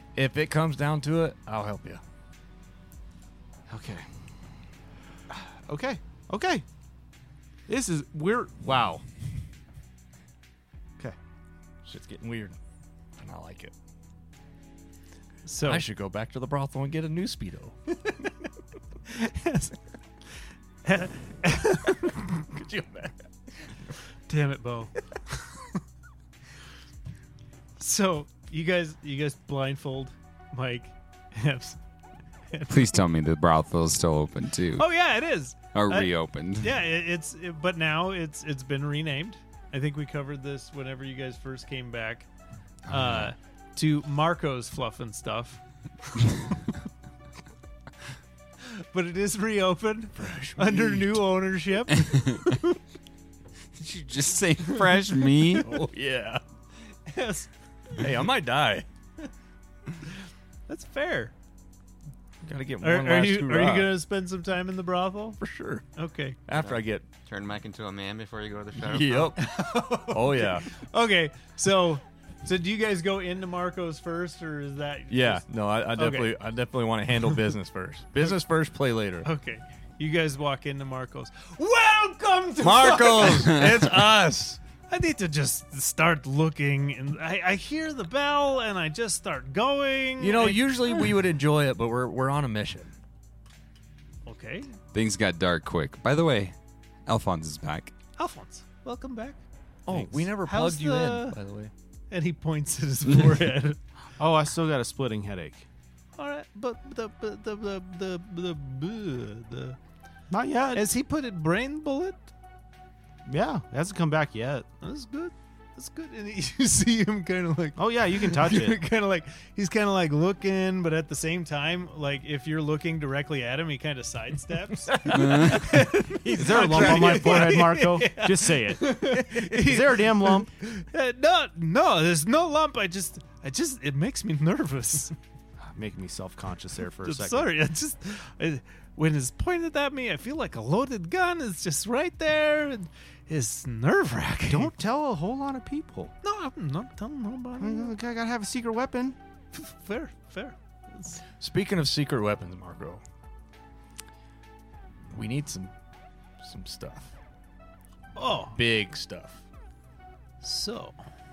If it comes down to it, I'll help you. Okay. Okay. Okay. This is we're wow. Okay. Shit's getting weird, and I like it. So I should go back to the brothel and get a new speedo. Could you imagine? Damn it, Bo. so you guys, you guys blindfold Mike. Hips. Please tell me the brothel is still open too, Oh yeah, it is. or I- reopened. Yeah, it, it's it, but now it's it's been renamed. I think we covered this whenever you guys first came back Oh, uh, to Marco's Fluff and Stuff. but it is reopened under new ownership. Did you just say fresh meat? Oh yeah. yes, Hey, I might die. that's fair. Gotta get one Are, are last you are you hoorah. gonna spend some time in the brothel? for sure? Okay. After I get Turn Mike into a man before you go to the shower. yep. oh yeah, Okay, so so do you guys go into Marco's first, or is that yeah. just- No, I, I definitely, I definitely want to handle business first. Business first, play later. okay, you guys walk into Marco's. Welcome to Marcos, it's us. I need to just start looking, and I, I hear the bell, and I just start going. You know, I- usually we would enjoy it, but we're we're on a mission. okay, Things got dark quick. By the way, Alphonse is back. Alphonse, welcome back. Oh, we never How's plugged you in, the- by the way. And he points at his forehead. Oh, I still got a splitting headache. All right, but the but the the the the, the, the Not yet. as he put it, brain bullet. yeah, it hasn't come back yet. That's good. That's good. And you see him kind of like Oh yeah, you can touch it. kind of like he's kind of like looking, but at the same time, like if you're looking directly at him, he kind of sidesteps. Is there a lump on my forehead, Marco? Just say it. Is there a damn lump? Uh, no, no, there's no lump. I just, I just, it makes me nervous. Making me self-conscious there for a I'm second. sorry. I just, I, when it's pointed at me, I feel like a loaded gun is just right there, and it's nerve wracking. Don't tell a whole lot of people. no, I'm not telling I nobody. I gotta have a secret weapon. Fair, fair. Speaking of secret weapons, Marco, we need some some stuff, Oh, big stuff. so